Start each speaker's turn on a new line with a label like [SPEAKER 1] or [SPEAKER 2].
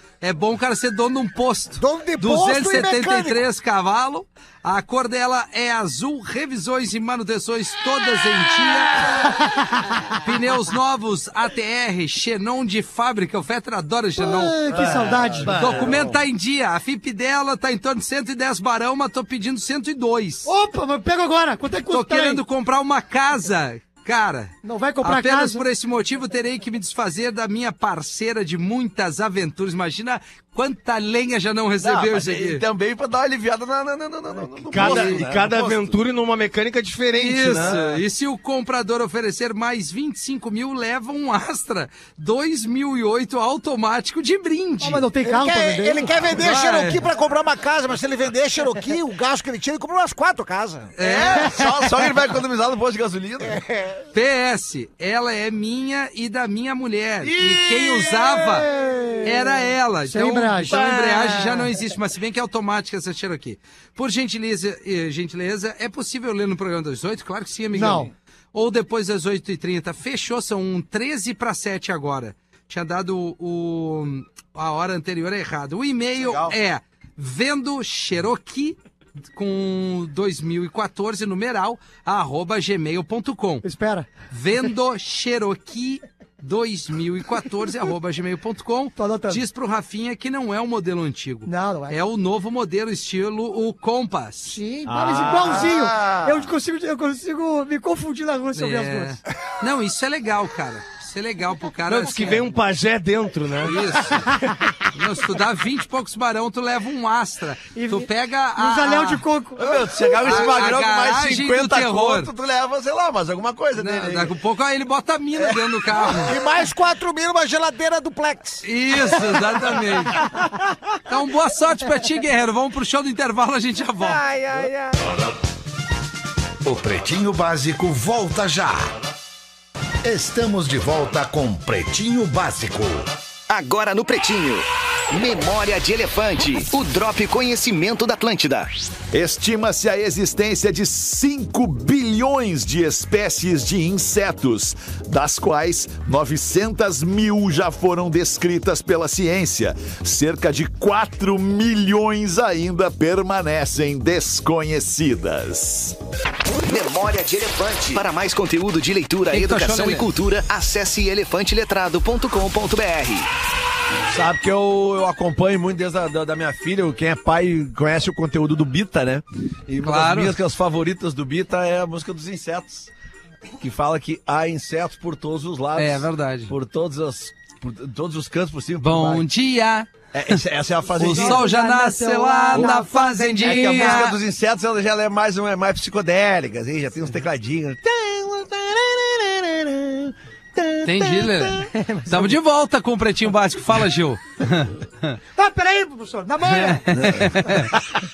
[SPEAKER 1] É bom o cara ser dono de um posto.
[SPEAKER 2] Dono de posto e
[SPEAKER 1] 273 cavalos. A cor dela é azul, revisões e manutenções todas em dia. Pneus novos, ATR, Xenon de fábrica. O Fetra adora Xenon.
[SPEAKER 3] Ah, que saudade.
[SPEAKER 1] Documento tá em dia. A FIP dela tá em torno de 110 barão, mas tô pedindo 102.
[SPEAKER 3] Opa, mas pega agora. Quanto é que custa?
[SPEAKER 1] Tô querendo comprar uma casa, cara.
[SPEAKER 3] Não vai comprar
[SPEAKER 1] Apenas
[SPEAKER 3] casa?
[SPEAKER 1] por esse motivo terei que me desfazer da minha parceira de muitas aventuras. Imagina quanta lenha já não recebeu isso aqui.
[SPEAKER 4] E
[SPEAKER 3] então,
[SPEAKER 4] também pra dar uma aliviada na, na, na, na, na, no
[SPEAKER 5] Cada,
[SPEAKER 4] posto,
[SPEAKER 5] e
[SPEAKER 4] né?
[SPEAKER 5] cada
[SPEAKER 4] No posto.
[SPEAKER 5] aventura e numa mecânica
[SPEAKER 6] é
[SPEAKER 5] diferente,
[SPEAKER 1] Isso.
[SPEAKER 5] né?
[SPEAKER 1] E se o comprador oferecer mais 25 mil, leva um Astra 2008 automático de brinde.
[SPEAKER 3] Ah, mas não tem carro pra
[SPEAKER 2] Quer-
[SPEAKER 3] vender.
[SPEAKER 2] ele quer vender
[SPEAKER 1] Vai.
[SPEAKER 2] Cherokee pra comprar uma casa, mas se ele vender Cherokee, o gasto que ele tira, ele compra umas quatro casas.
[SPEAKER 4] É, só, só ele vai economizar no posto de gasolina.
[SPEAKER 1] PS, ela é minha e da minha mulher. E quem usava era ela.
[SPEAKER 3] Sem embreagem.
[SPEAKER 1] Então, a embreagem já não existe, mas se bem que é automática essa Cherokee. Por gentileza, eh, gentileza, é possível ler no programa das 8? Claro que sim, amigão.
[SPEAKER 3] Não.
[SPEAKER 1] Ou depois das 8h30. Fechou, são 13 para 7 agora. Tinha dado o, a hora anterior errada. O e-mail é vendo Cherokee com 2014 numeral arroba gmail.com
[SPEAKER 3] Espera.
[SPEAKER 1] vendo Cherokee 2014 arroba gmail.com
[SPEAKER 3] Tô anotando.
[SPEAKER 1] diz pro Rafinha que não é o modelo antigo.
[SPEAKER 3] Não, não é.
[SPEAKER 1] É o novo modelo estilo o Compass.
[SPEAKER 3] Sim, parece igualzinho. Eu consigo, eu consigo me confundir na rua se eu ver as
[SPEAKER 1] É.
[SPEAKER 3] duas.
[SPEAKER 1] Não, isso é legal, cara. Isso é legal pro cara. assim,
[SPEAKER 5] Não, diz que vem um pajé dentro, né?
[SPEAKER 1] Isso. Não, se tu dá 20 e poucos barão, tu leva um Astra.
[SPEAKER 3] E-
[SPEAKER 1] tu pega a...
[SPEAKER 3] Uns anel
[SPEAKER 1] a-
[SPEAKER 3] Um de coco.
[SPEAKER 4] Ô, Meu, se chegar
[SPEAKER 1] A-
[SPEAKER 4] esse magrão
[SPEAKER 1] a
[SPEAKER 4] com mais
[SPEAKER 1] garagem do
[SPEAKER 4] 50
[SPEAKER 1] terror.
[SPEAKER 4] conto, tu leva, sei lá, mais alguma coisa
[SPEAKER 1] Não,
[SPEAKER 4] dele.
[SPEAKER 1] Né, daqui a pouco aí ele bota a mina dentro do carro.
[SPEAKER 2] É, E mais quatro mil, uma geladeira duplex.
[SPEAKER 1] Isso, exatamente. Então, boa sorte pra ti, guerreiro. Vamos pro show do intervalo, a gente já volta.
[SPEAKER 7] O Pretinho Básico volta já. Estamos de volta com Pretinho Básico.
[SPEAKER 8] Agora no Pretinho. Memória de Elefante. O Drop Conhecimento da Atlântida.
[SPEAKER 7] Estima-se a existência de 5 bilhões de espécies de insetos, das quais 900 mil já foram descritas pela ciência. Cerca de 4 milhões ainda permanecem desconhecidas.
[SPEAKER 8] Memória de Elefante. Para mais conteúdo de leitura,
[SPEAKER 1] que tu
[SPEAKER 8] educação
[SPEAKER 1] achou,
[SPEAKER 8] e
[SPEAKER 1] Lelê?
[SPEAKER 8] cultura, acesse elefanteletrado.com.br.
[SPEAKER 4] Sabe que eu, eu acompanho muito desde a da, da minha filha. Quem é pai conhece o conteúdo do Bita, né? E uma
[SPEAKER 1] Claro.
[SPEAKER 4] das minhas favoritas do Bita é a música dos insetos. Que fala que há insetos por todos os lados.
[SPEAKER 1] É, é verdade.
[SPEAKER 4] Por todos os, por todos os cantos possíveis. por
[SPEAKER 1] Bom
[SPEAKER 4] baixo.
[SPEAKER 1] dia,
[SPEAKER 4] É, essa, essa é a fazendinha.
[SPEAKER 1] o sol já nasceu lá na
[SPEAKER 4] É que a música dos
[SPEAKER 1] fazendinha.
[SPEAKER 4] insetos ela já é mais, é mais psicodélica, assim, já tem uns tecladinhos.
[SPEAKER 1] Entendi, Lelê. Estamos de volta com o Pretinho Básico. Fala, Gil.
[SPEAKER 3] Ah, peraí, professor. Na manhã.